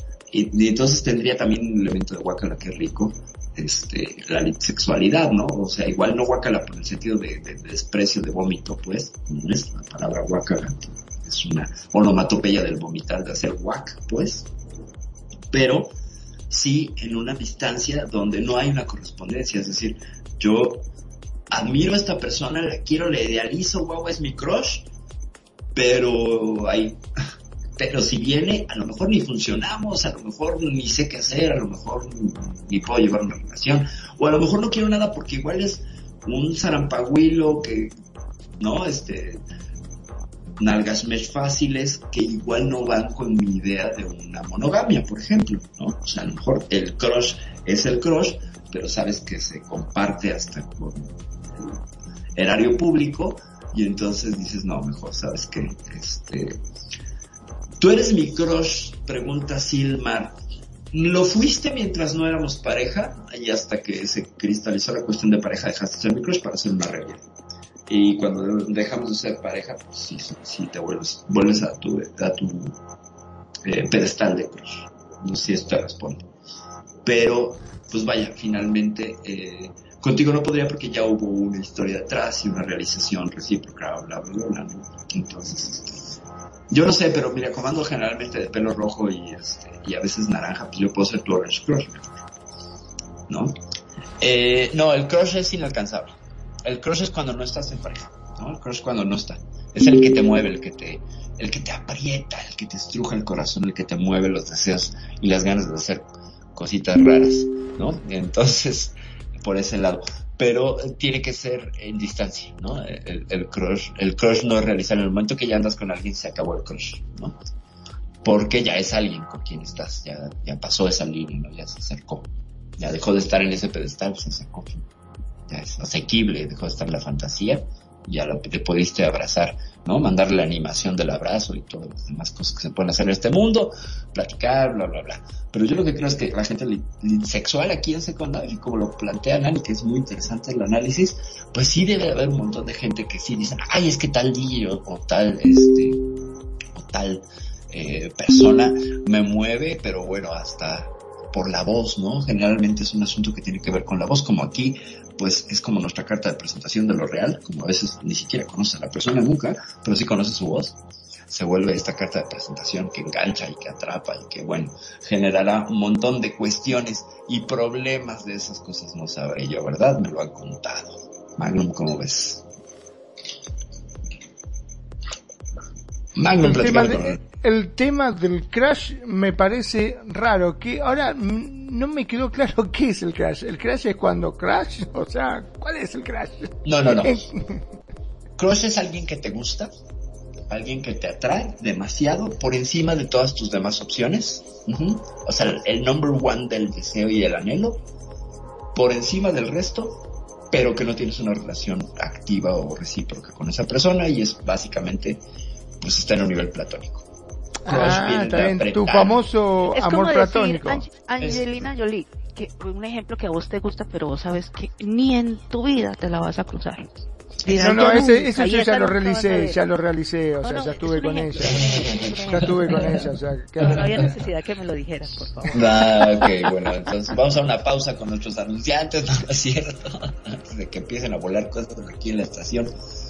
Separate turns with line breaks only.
Y, entonces tendría también un elemento de guacala que rico, este, la sexualidad, ¿no? O sea, igual no guacala por el sentido de, desprecio, de vómito, pues, no es la palabra guacala, es una onomatopeya del vomitar, de hacer guac, pues, pero sí en una distancia donde no hay una correspondencia. Es decir, yo admiro a esta persona, la quiero, le idealizo, guau, es mi crush, pero hay, pero si viene, a lo mejor ni funcionamos, a lo mejor ni sé qué hacer, a lo mejor ni puedo llevar una relación, o a lo mejor no quiero nada porque igual es un zarampahuilo que, no, este, nalgas mesh fáciles que igual no van con mi idea de una monogamia, por ejemplo, ¿no? O sea, a lo mejor el crush es el crush, pero sabes que se comparte hasta con el erario público y entonces dices, no, mejor sabes que, este, tú eres mi crush, pregunta Silmar, ¿Lo fuiste mientras no éramos pareja? Y hasta que se cristalizó la cuestión de pareja dejaste de ser mi crush para ser una regla. Y cuando dejamos de ser pareja, pues sí, sí, te vuelves, vuelves a tu, a tu eh, pedestal de cruz. No sé si esto te responde. Pero, pues vaya, finalmente, eh, contigo no podría porque ya hubo una historia atrás y una realización recíproca, bla, bla, bla, ¿no? Entonces, yo no sé, pero mira, comando generalmente de pelo rojo y, este, y a veces naranja, pues yo puedo ser tu orange crush, ¿no? Eh, no, el crush es inalcanzable el crush es cuando no estás en pareja, ¿no? El crush cuando no está. Es el que te mueve, el que te, el que te aprieta, el que te estruja el corazón, el que te mueve los deseos y las ganas de hacer cositas raras, ¿no? Entonces, por ese lado. Pero tiene que ser en distancia, ¿no? El, crush, el crush no es realizar en el momento que ya andas con alguien se acabó el crush, ¿no? Porque ya es alguien con quien estás, ya, pasó esa línea, ¿no? Ya se acercó. Ya dejó de estar en ese pedestal, se acercó es asequible, dejó de estar la fantasía, ya te pudiste abrazar, ¿no? Mandarle la animación del abrazo y todas las demás cosas que se pueden hacer en este mundo, platicar, bla, bla, bla. Pero yo lo que creo es que la gente sexual aquí en secundaria, como lo plantea Nani, que es muy interesante el análisis, pues sí debe haber un montón de gente que sí dice, ay, es que tal día o, tal, este, o tal eh, persona me mueve, pero bueno, hasta por la voz, ¿no? Generalmente es un asunto que tiene que ver con la voz, como aquí pues es como nuestra carta de presentación de lo real, como a veces ni siquiera conoce a la persona nunca, pero sí conoce su voz, se vuelve esta carta de presentación que engancha y que atrapa y que bueno, generará un montón de cuestiones y problemas de esas cosas no sabré yo, ¿verdad? Me lo han contado. Magnum, ¿cómo ves?
Magnum, el tema, de, el tema del crash me parece raro, que ahora no me quedó claro qué es el crash. ¿El crash es cuando crash? O sea, ¿cuál es el crash?
No, no, no. crush es alguien que te gusta, alguien que te atrae demasiado por encima de todas tus demás opciones. O sea, el number one del deseo y el anhelo, por encima del resto, pero que no tienes una relación activa o recíproca con esa persona y es básicamente, pues está en un nivel platónico.
Ah, también tu famoso amor platónico.
Angelina Jolie, que un ejemplo que a vos te gusta, pero vos sabes que ni en tu vida te la vas a cruzar.
No, no, ese, eso yo ya lo realicé, ya lo realicé, o sea, ya estuve con ella. Ya estuve con ella, o sea,
que... No había necesidad que me lo dijeras, por favor.
Ah, ok, bueno, entonces vamos a una pausa con nuestros anunciantes, ¿no es cierto? Antes de que empiecen a volar cosas aquí en la estación.